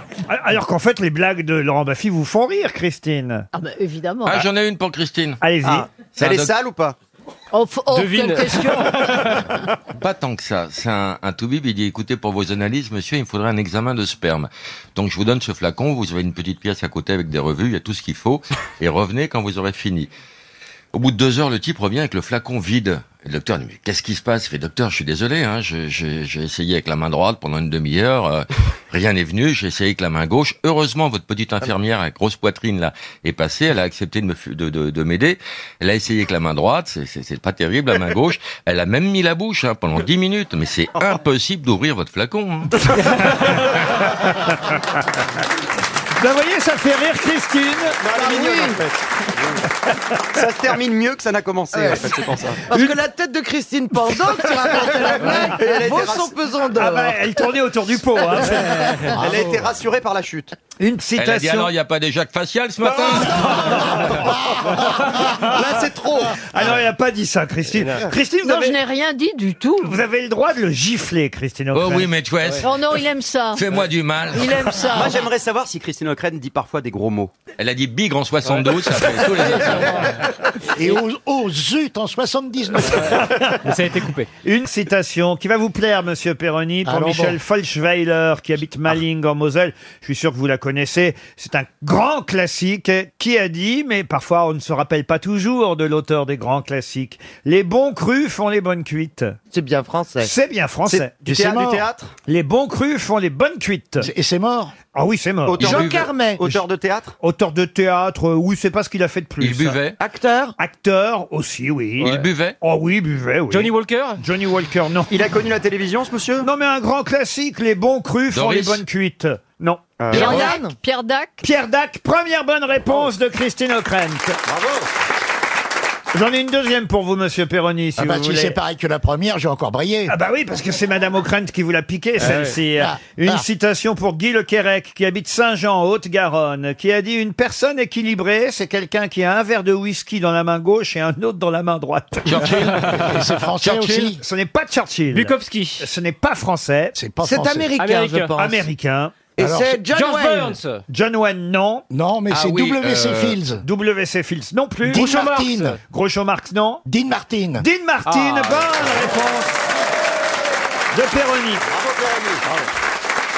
Alors qu'en fait, les blagues de Laurent Baffy vous font rire, Christine. Ah bah, évidemment. Ah, j'en ai une pour Christine. Allez-y. Ça un les doc- sale ou pas Oh, f- oh, Devine. quelle question. Pas tant que ça. C'est un, un tout-bib. Il dit, écoutez, pour vos analyses, monsieur, il me faudrait un examen de sperme. Donc, je vous donne ce flacon. Vous avez une petite pièce à côté avec des revues. Il y a tout ce qu'il faut. Et revenez quand vous aurez fini. Au bout de deux heures, le type revient avec le flacon vide. Et le docteur dit, mais qu'est-ce qui se passe Il fait, docteur, je suis désolé, hein, je- je- j'ai essayé avec la main droite pendant une demi-heure, euh, rien n'est venu, j'ai essayé avec la main gauche. Heureusement, votre petite Ah infirmière à grosse poitrine là est passée, elle a accepté de me fu- de, de- de m'aider. Elle a essayé avec la main droite, c'est- c'est c'est pas terrible, la main gauche. Elle a même mis la bouche hein, pendant dix minutes, mais c'est Oh. impossible d'ouvrir votre flacon. hein. Ben, voyez, ça fait rire Christine. Non, elle est mignonne en fait. Ah ça se termine mieux que ça n'a commencé en fait, c'est pour Ah, ça. Parce que la tête de Christine Pendant qui racontait la blague vaut son pesant Ah d'or. ben, bah, elle tournait autour du pot. Hein. Elle a été rassurée par la chute. Une Elle a dit citation. alors, il n'y a pas d'éjac facial ce matin Là Ah, c'est trop Ah. Alors, il n'a pas dit ça, Christine. Christine, vous Non, je avez, n'ai rien dit du tout. vous avez le droit de le gifler, Christine. Oh O'Krent. oui, mais tu es, Oh non, il aime ça. fais-moi du mal. Il aime ça. Moi j'aimerais savoir si Christine O'Krent dit parfois des gros mots. Elle a dit big en 72, ça fait tous les Et aux, aux zut en 79. Mais ça a été coupé. Ah, Une citation qui va vous plaire, monsieur Perroni, pour Alors Michel bon. Folschweiler, qui habite Maling en Moselle. Je suis sûr que vous la connaissez. C'est un grand classique qui a dit, mais parfois on ne se rappelle pas toujours de l'auteur des grands classiques. Les bons crus font les bonnes cuites. C'est bien français. C'est bien français. Du, c'est théâtre, mort. du théâtre Les bons crus font les bonnes cuites. Et c'est mort. Ah oui, c'est mort. Auteur, Jean buvait. Carmet, auteur de théâtre Auteur de théâtre, euh, oui, c'est pas ce qu'il a fait de plus. Il buvait. acteur, Acteur aussi, oui. Il buvait. Oh oui, buvait, oui. Johnny Walker Johnny Walker, non. Il a connu la télévision ce monsieur Non, mais un grand classique, les bons crus font Doris. les bonnes cuites. Non. Euh, Pierre Pierre Dac, Dac. Pierre Dac. Pierre Dac, première bonne réponse de Christine O'Krent. Bravo J'en ai une deuxième pour vous, monsieur Perroni, si Ah bah, vous si voulez. c'est pareil que la première, j'ai encore brillé. Ah bah oui, parce que c'est Madame O'Krent qui vous l'a piqué, celle-ci. Ah, Une ah. citation pour Guy Le Quérec, qui habite Saint-Jean, en Haute-Garonne, qui a dit « Une personne équilibrée, c'est quelqu'un qui a un verre de whisky dans la main gauche et un autre dans la main droite. Et c'est français aussi. » Ce n'est pas Churchill. Bukowski. Ce n'est pas français. C'est pas c'est français. américain, Américain. je pense. Américain. Et Alors, c'est John George Wayne. Burns. John Wayne, non. Non, mais Ah c'est oui, W.C. euh, Fields. W.C. Fields, non plus. Dean Groucho Marx. Martin. Groucho Marx, non. Dean Martin. Dean Martin, Ah, bonne réponse de Perroni.